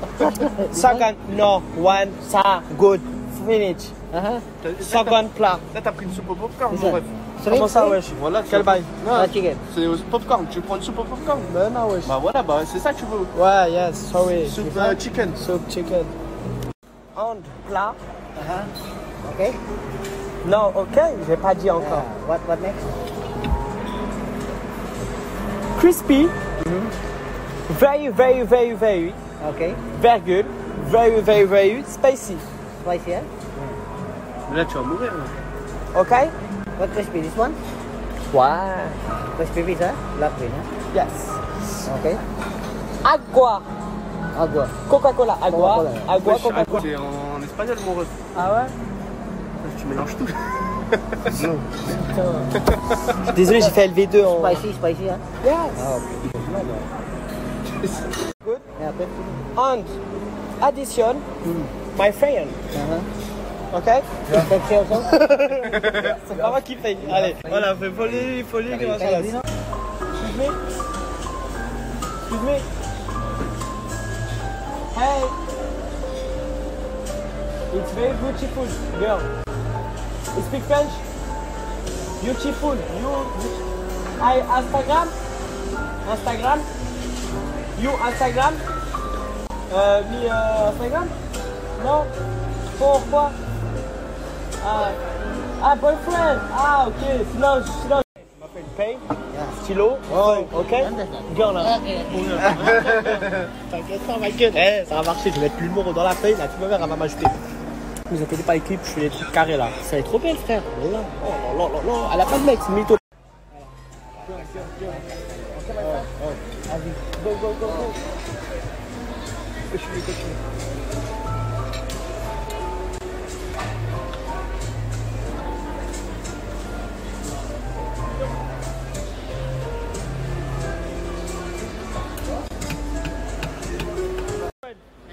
Second. No. One. Sa. Good. Finish. Uh-huh. Second plat. t'as- là, t'as pris une soupe au popcorn, mon one. ref. Comment ça, wesh Voilà, Quel bail Ah, c'est au popcorn. Tu prends une soupe au popcorn Ben non, wesh. Bah voilà, bah c'est ça que tu veux. Ouais, yes, sorry. Soupe euh, chicken. Soup chicken. And plat. Uh-huh. Okay. Non, ok, j'ai pas dit encore. Uh, what, what next? Crispy. Very, very, very, very. Okay. Virgule. Very, very, very spicy. Spicy, yeah? Là, tu vas mourir. Là. Ok? What crispy? This one? Ouais. Crispy pizza? Black bean, huh? Yes. Okay. Agua. Agua. Coca-Cola. Agua. Coca-Cola. Agua, Coca-Cola. C'est en espagnol, mon ref. Ah ouais? Tu mélanges tout. Désolé, j'ai fait LV2 en. Spicy, spicy? Yes. Oh, Good. yeah. And addition, my friend. Uh-huh. Ok? Also? C'est pas moi qui paye. Allez, voilà, fais folie, folie, ça va? Pellegrino? Excuse me. Excuse me. Hey. It's very beautiful, girl. You speak French? Beautiful. You, I Instagram? Instagram? You Instagram? Euh, me euh, Instagram? Non? Pourquoi? Ah, ah, boyfriend. Ah, ok. Sinon, sinon. Ma friend pay. Stylo. Oh, ok. Girl, là. T'inquiète pas, ma gueule. Eh, ça va marcher. Je vais mettre l'humour dans la feuille. Là, tu vas voir, elle va m'ajouter. Vous inquiétez pas, équipe. Je fais des trucs carrés, là. Ça est trop belle, frère. Oh là, oh là, là, là, là. Elle a pas de mec, c'est mytho. Come on, oh, oh. Go, go, go, go. Push me, push me.